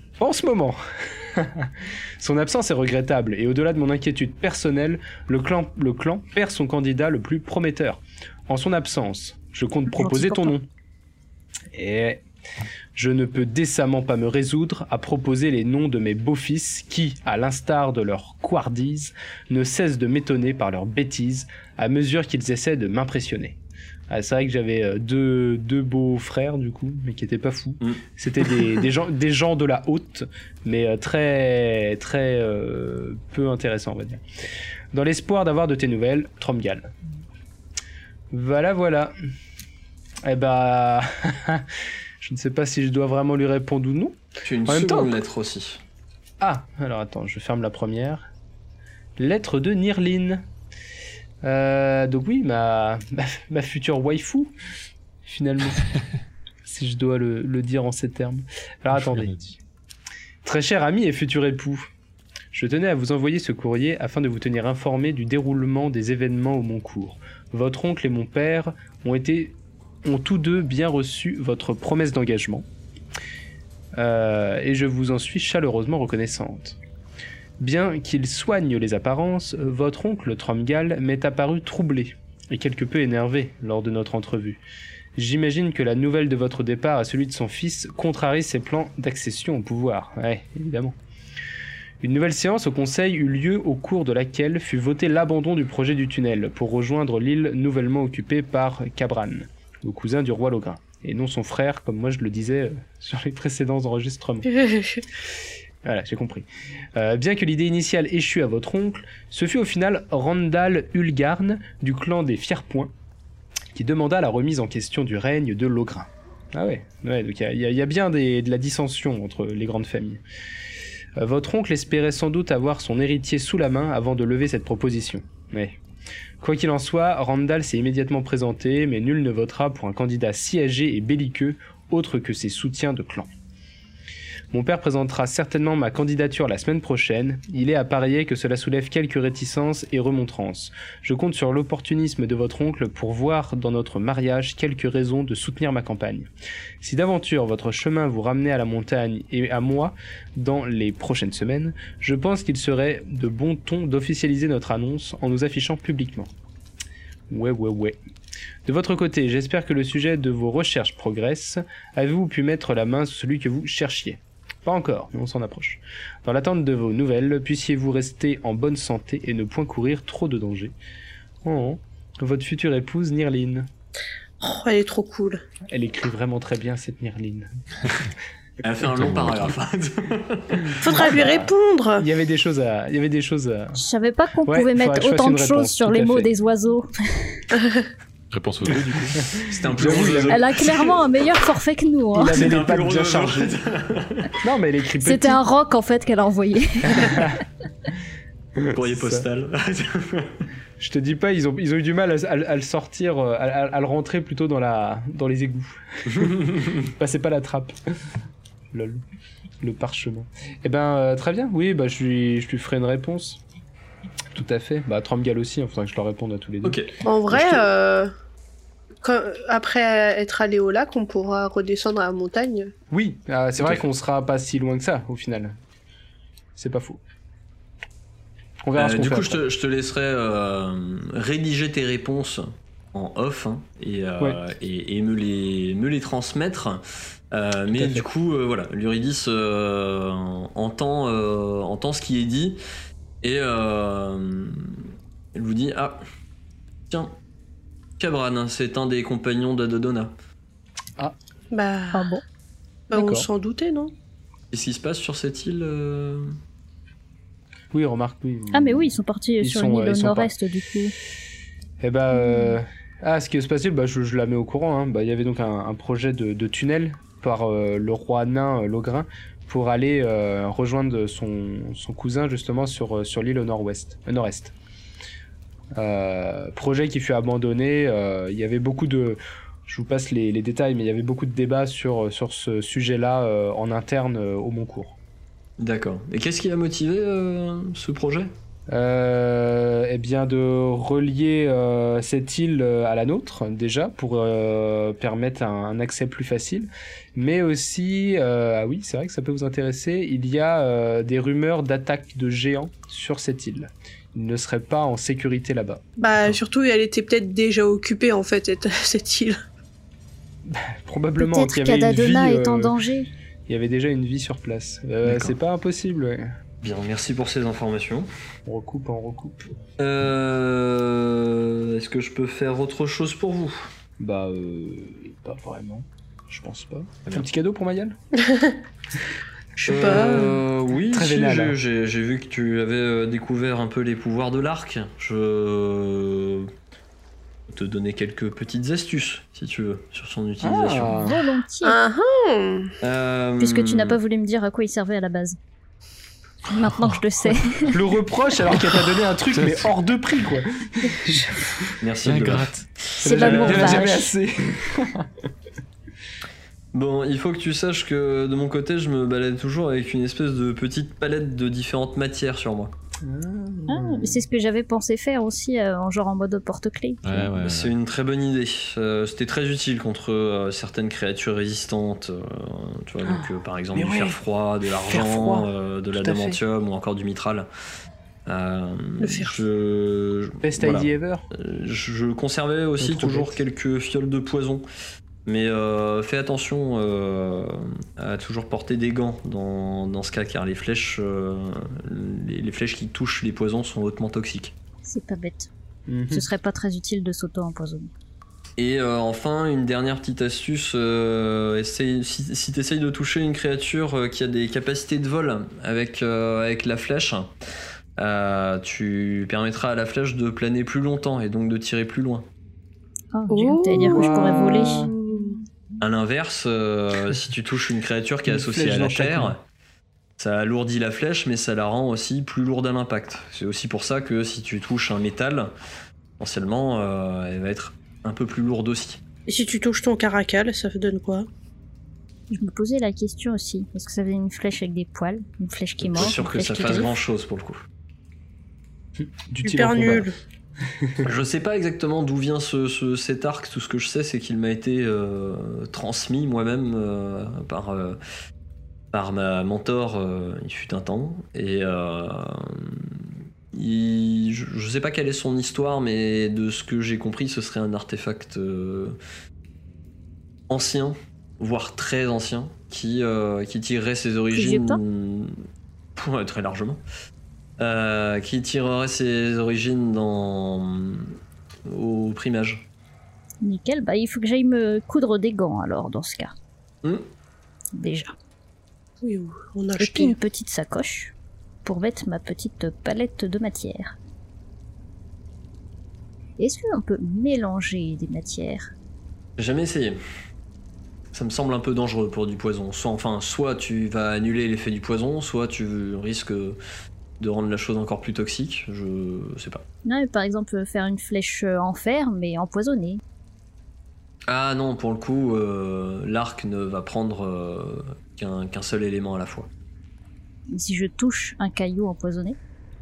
En ce moment Son absence est regrettable, et au-delà de mon inquiétude personnelle, le clan, le clan perd son candidat le plus prometteur. En son absence, je compte proposer ton nom. Et je ne peux décemment pas me résoudre à proposer les noms de mes beaux-fils qui, à l'instar de leurs couardises, ne cessent de m'étonner par leurs bêtises à mesure qu'ils essaient de m'impressionner. Ah, c'est vrai que j'avais euh, deux, deux beaux frères du coup, mais qui étaient pas fous. Mm. C'était des, des gens, des gens de la haute, mais euh, très très euh, peu intéressants on va dire. Dans l'espoir d'avoir de tes nouvelles, Tromgal. Voilà voilà. Eh bah, je ne sais pas si je dois vraiment lui répondre ou non. Tu as une En même seconde temps- lettre aussi. Ah, alors attends, je ferme la première. Lettre de Nirline. Euh, donc oui, ma, ma, ma future waifu, finalement. si je dois le, le dire en ces termes. Alors Ah, attendez. Très cher ami et futur époux, je tenais à vous envoyer ce courrier afin de vous tenir informé du déroulement des événements au mon cours. Votre oncle et mon père ont été ont tous deux bien reçu votre promesse d'engagement. Euh, et je vous en suis chaleureusement reconnaissante. Bien qu'il soigne les apparences, votre oncle Tromgal m'est apparu troublé et quelque peu énervé lors de notre entrevue. J'imagine que la nouvelle de votre départ à celui de son fils contrarie ses plans d'accession au pouvoir. Ouais, évidemment. Une nouvelle séance au Conseil eut lieu au cours de laquelle fut voté l'abandon du projet du tunnel pour rejoindre l'île nouvellement occupée par Cabran, le cousin du roi Logrin, et non son frère comme moi je le disais euh, sur les précédents enregistrements. Oh, Voilà, j'ai compris. Euh, bien que l'idée initiale échue à votre oncle, ce fut au final Randall Hulgarn du clan des Fierpoints qui demanda la remise en question du règne de Logrin. Ah ouais, ouais donc il y a- il y, a- il y a bien des- de la dissension entre les grandes familles. Euh, votre oncle espérait sans doute avoir son héritier sous la main avant de lever cette proposition. Ouais. Quoi qu'il en soit, Randall s'est immédiatement présenté, mais nul ne votera pour un candidat si âgé et belliqueux autre que ses soutiens de clan. Mon père présentera certainement ma candidature la semaine prochaine. Il est à parier que cela soulève quelques réticences et remontrances. Je compte sur l'opportunisme de votre oncle pour voir dans notre mariage quelques raisons de soutenir ma campagne. Si d'aventure votre chemin vous ramenait à la montagne et à moi dans les prochaines semaines, je pense qu'il serait de bon ton d'officialiser notre annonce en nous affichant publiquement. Ouais, ouais, ouais. De votre côté, j'espère que le sujet de vos recherches progresse. Avez-vous pu mettre la main sur celui que vous cherchiez pas encore, mais on s'en approche. Dans l'attente de vos nouvelles, puissiez-vous rester en bonne santé et ne point courir trop de dangers. Oh, votre future épouse Nirline. Oh, elle est trop cool. Elle écrit vraiment très bien cette Nirline. Elle a fait un long paragraphe. hein. Faudra lui répondre Il y avait des choses à, il y avait des choses à. Je savais pas qu'on Ouais, faudrait pouvait que mettre je fasse autant une de choses réponse, sur tout les à mots fait. des oiseaux. Réponse aux deux, du coup. C'était un peu J'avoue, il long. Elle a clairement un meilleur forfait que nous. hein. Il avait C'était les un peu pattes long bien de- chargées. Non, mais elle écrit petit. C'était un rock en fait qu'elle a envoyé. Courrier C'est ça. postal. Je te dis pas, ils ont, ils ont eu du mal à, à- à le sortir, euh, à, à- à le rentrer plutôt dans, la, dans les égouts. Passez pas la trappe. Lol. Le parchemin. Eh ben, euh, très bien, oui, bah, je, lui, je lui ferai une réponse. Tout à fait. Bah, Tromgal aussi, il faudra que je leur réponde à tous les deux. ok. En Bah, vrai, Je te- euh, quand- après être allé au lac, on pourra redescendre à la montagne. Oui, ah, c'est Tout à vrai fait. qu'on sera pas si loin que ça, au final. C'est pas faux. On verra Euh, ce qu'on du fait coup, je après. te, je te laisserai euh, rédiger tes réponses en off hein, et, euh, Ouais. et, et me, les, me les transmettre. Euh, mais fait. du coup, euh, voilà, l'Uridis euh, entend, euh, entend ce qui est dit et euh, elle vous dit Ah, tiens, Cabran, hein, c'est un des compagnons d'Adodona. Bah, Ah bon bah, on d'accord. s'en doutait, non Qu'est-ce qui se passe sur cette île euh Oui, remarque, oui. Ah mais oui, ils sont partis Ils sur sont, une euh, île ils au sont pas- nord-est du coup. Hmm. Eh bah, euh, ah, ce qui se passait, bah, je, je la mets au courant. hein. Bah, Il y avait donc un, un projet de, de tunnel par euh, le roi nain euh, Logrin pour aller euh, rejoindre son, son cousin justement sur, euh, sur l'île au nord-ouest, euh, nord-est. Euh, projet qui fut abandonné. euh, Il y avait beaucoup de, je vous passe les, les détails, mais il y avait beaucoup de débats sur, euh, sur ce sujet-là euh, en interne euh, au Montcourt. D'accord. Et qu'est-ce qui a motivé euh, ce projet Euh, eh bien, de relier euh, cette île euh, à la nôtre, déjà, pour euh, permettre un, un accès plus facile. Mais aussi, euh, ah oui, c'est vrai que ça peut vous intéresser, il y a euh, des rumeurs d'attaques de géants sur cette île. Ils ne seraient pas en sécurité là-bas. Ah. Bah, surtout, elle était peut-être déjà occupée, en fait, cette, cette île. Probablement Peut-être qu'il y avait une qu'Adadona vie, est en euh, danger. Il y avait déjà une vie sur place. Euh, D'accord. c'est pas impossible, ouais. Bien, merci pour ces informations. On recoupe, on recoupe. Euh, Est-ce que je peux faire autre chose pour vous Bah, euh, pas vraiment. Je pense pas. Très bien. Un petit cadeau pour Mayal Je sais pas. Euh, oui, Très si, vénal, j'ai- hein. j'ai j'ai vu que tu avais euh, découvert un peu les pouvoirs de l'arc. Je peux te donner quelques petites astuces, si tu veux, sur son utilisation. Ah. Volontiers. Ah, ah. Euh, Puisque tu n'as Hmm. pas voulu me dire à quoi il servait à la base. Maintenant que je le sais. le reproche alors qu'elle t'a donné un truc mais hors de prix quoi. Merci, La Dolph. gratte. C'est Elle a l'amour jamais- elle a jamais vache. assez. Bon, il faut que tu saches que de mon côté, je me balade toujours avec une espèce de petite palette de différentes matières sur moi. Ah, Hmm. mais c'est ce que j'avais pensé faire aussi, euh, en genre en mode porte-clés. Ouais, ouais, ouais. Bah, C'est une très bonne idée. Euh, C'était très utile contre euh, certaines créatures résistantes. euh, tu vois, donc, euh, par exemple mais du ouais. fer froid, de froid. l'argent, euh, de Tout à l'adamantium ou encore du mitral. Euh, Le fer. Je, je- Best voilà. idea ever. Euh, je conservais aussi Trop toujours bête. quelques fioles de poison. Mais euh, fais attention euh, à toujours porter des gants dans, dans ce cas, car les flèches, euh, les, les flèches qui touchent les poisons sont hautement toxiques. C'est pas bête. Hmm. Ce serait pas très utile de s'auto-empoisonner. Et euh, enfin, une dernière petite astuce, euh, essaye- si, si tu essayes de toucher une créature euh, qui a des capacités de vol avec, euh, avec la flèche, euh, tu permettras à la flèche de planer plus longtemps et donc de tirer plus loin. Oh, C'est-à-dire que je pourrais voler. À l'inverse, euh, si tu touches une créature qui est Une associée flèche à la dans chaque main. terre, ça alourdit la flèche, mais ça la rend aussi plus lourde à l'impact. C'est aussi pour ça que si tu touches un métal, potentiellement, euh, elle va être un peu plus lourde aussi. Et si tu touches ton caracal, ça donne quoi Je me posais la question aussi. Est-ce que ça faisait une flèche avec des poils Une flèche qui est Je morte suis sûr une que flèche ça qui fasse griffe grand chose pour le coup. Du Super nul. Je sais pas exactement d'où vient ce, ce- cet arc, tout ce que je sais c'est qu'il m'a été euh, transmis moi-même euh, par, euh, par ma mentor euh, il fut un temps. Et euh, il- je, je sais pas quelle est son histoire, mais de ce que j'ai compris ce serait un artefact euh, ancien, voire très ancien, qui, euh, qui tirerait ses origines... Ouais, très largement. Euh, qui tirerait ses origines dans au primage. Nickel. Bah, il faut que j'aille me coudre des gants alors, dans ce cas. Hmm. Déjà. Oui, on a Et puis une acheté. petite sacoche pour mettre ma petite palette de matière. Est-ce qu'on peut mélanger des matières J'ai Jamais essayé. Ça me semble un peu dangereux pour du poison. Soit, enfin, soit tu vas annuler l'effet du poison, soit tu risques de rendre la chose encore plus toxique, je sais pas. Ouais, par exemple, faire une flèche euh, en fer, mais empoisonnée. Ah non, pour le coup, euh, l'arc ne va prendre euh, qu'un qu'un seul élément à la fois. Si je touche un caillou empoisonné.